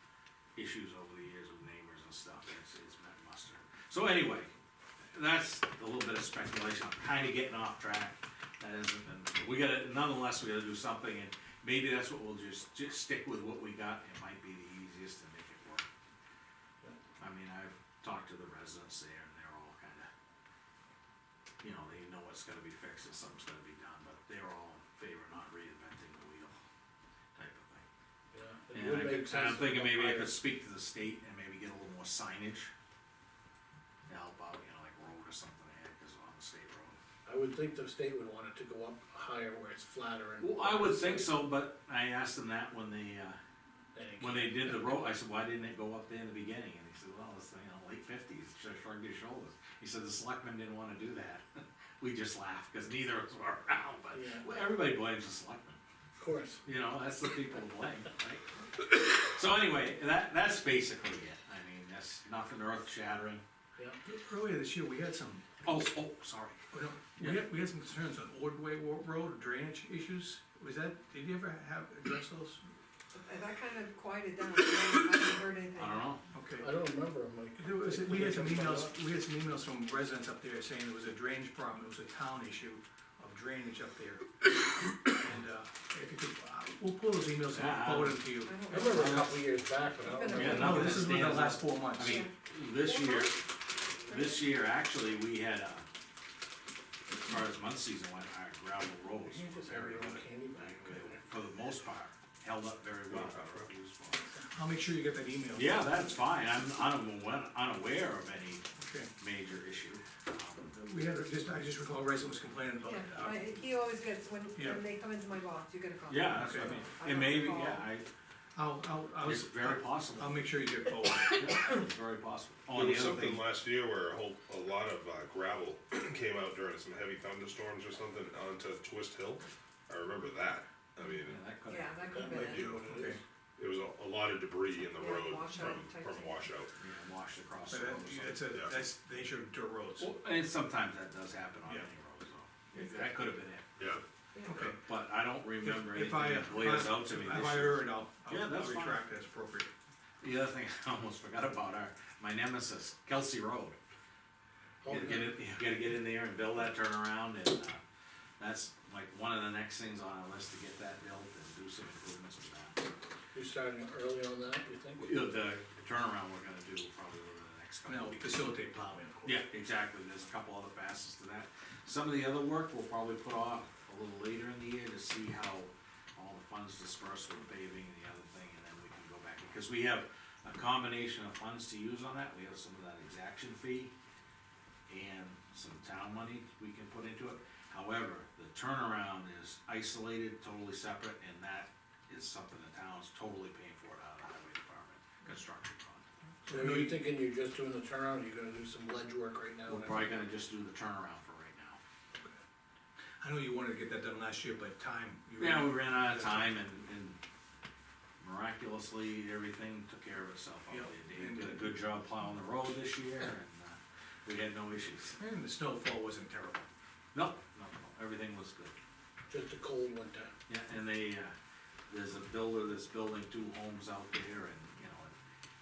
issues over the years with neighbors and stuff, and it's, it's met muster. So anyway, that's a little bit of speculation, I'm kinda getting off track, that hasn't been, we gotta, nonetheless, we gotta do something, and maybe that's what we'll just, just stick with what we got, it might be the easiest to make it work. I mean, I've talked to the residents there, and they're all kinda, you know, they know what's gotta be fixed and something's gotta be done, but they're all in favor of not reinventing the wheel type of thing. Yeah, it And would I make could, and I'm sense to thinking go maybe I higher. could speak to the state and maybe get a little more signage to help out, you know, like road or something ahead, cause on the state road. I would think the state would want it to go up higher where it's flatter and. Well, I would think so, but I asked them that when they, uh, and it- when they did the road, I said, why didn't it go up there in the beginning? And he said, well, it's, you know, late fifties, shrugged his shoulders. He said, the selectmen didn't wanna do that. We just laughed, cause neither of us were around, but, Yeah. well, everybody blames the selectmen. Of course, You know, that's the people to blame, right? So anyway, that, that's basically it. I mean, that's nothing earth shattering. yeah, Earlier this year, we had some, Oh, oh, sorry. we don't- we had, we had some concerns on Ordway Wa- Road drainage issues. Was that, did you ever have, address those? That kind of quieted down, I haven't heard anything. I don't know. Okay. I don't remember, I'm like. There was, we had some emails, we had some emails from residents up there saying there was a drainage problem, it was a town issue of drainage up there. And, uh, if you could, uh, we'll pull those emails and forward them to you. I remember a couple years back, but I don't remember. Yeah, Yeah, No, nothing this is within the stands last out. four months. I mean, this year, this year, actually, we had, uh, as far as mud season went, our gravel roads You were just have very your good. own candy bar. Like, For the most part, held up very well. I'll make sure you get that email. Yeah, that's fine. I'm unaware, unaware of any Okay. major issue. Um, We had, a- just, I just recall a resident was complaining about, Yeah, uh, I- he always gets, when, Yeah. when they come into my box, you get a call. Yeah, that's what I mean. It may be, yeah, I, Uh, I'll, I'll, I um, It's was. very possible. I'll make sure you get forward. It's very possible. Oh, There and was the other something thing, last year where a whole, a lot of uh, gravel came out during some heavy thunderstorms or something onto Twist Hill. I remember that. I mean, yeah, that could Yeah, have, that could have That been might be it. what it Okay. is. it was a, a lot of debris in the Yeah, road washout from, type from thing. washout. you know, washed across But the road or something. that- That's a, Yeah. that's the nature of dirt roads. Well, And sometimes that does happen on any Yeah. road, so, it- that could have been it, Yeah. Okay. but I don't remember If- if I, anything uh, that blazed out to me If I this year. erred, I'll, I'll Yeah, I'll that's fine. retract as appropriate. The other thing I almost forgot about are, my nemesis, Kelsey Road. Oh, You gotta get in, you gotta get in there and build that turnaround, and, uh, that's like one of the next things on our list to get that built and do some improvements to that. You're starting early on that, you think? You know, The turnaround we're gonna do probably over the next And couple I'll of weeks. facilitate plowing, of course. Yeah, exactly, there's a couple other facets to that. Some of the other work we'll probably put off a little later in the year to see how all the funds disperse with paving and the other thing, and then we can go back. Because we have a combination of funds to use on that, we have some of that exaction fee and some town money we can put into it. However, the turnaround is isolated, totally separate, and that is something the town's totally paying for out of the highway department, construction fund. So Are you thinking you're just doing the turnaround, or you're gonna do some ledge work right now? We're probably gonna just do the turnaround for right now. I know you wanted to get that done last year, but time. you were- Yeah, we ran out of time and, and miraculously, everything took care of itself. out Yep. there. Dave did a good job plowing the road this year and, uh, we had no issues. And the snowfall wasn't terrible. No, no, no, everything was good. Just a cold winter. Yeah, and they, uh, there's a builder that's building two homes out there and, you know, and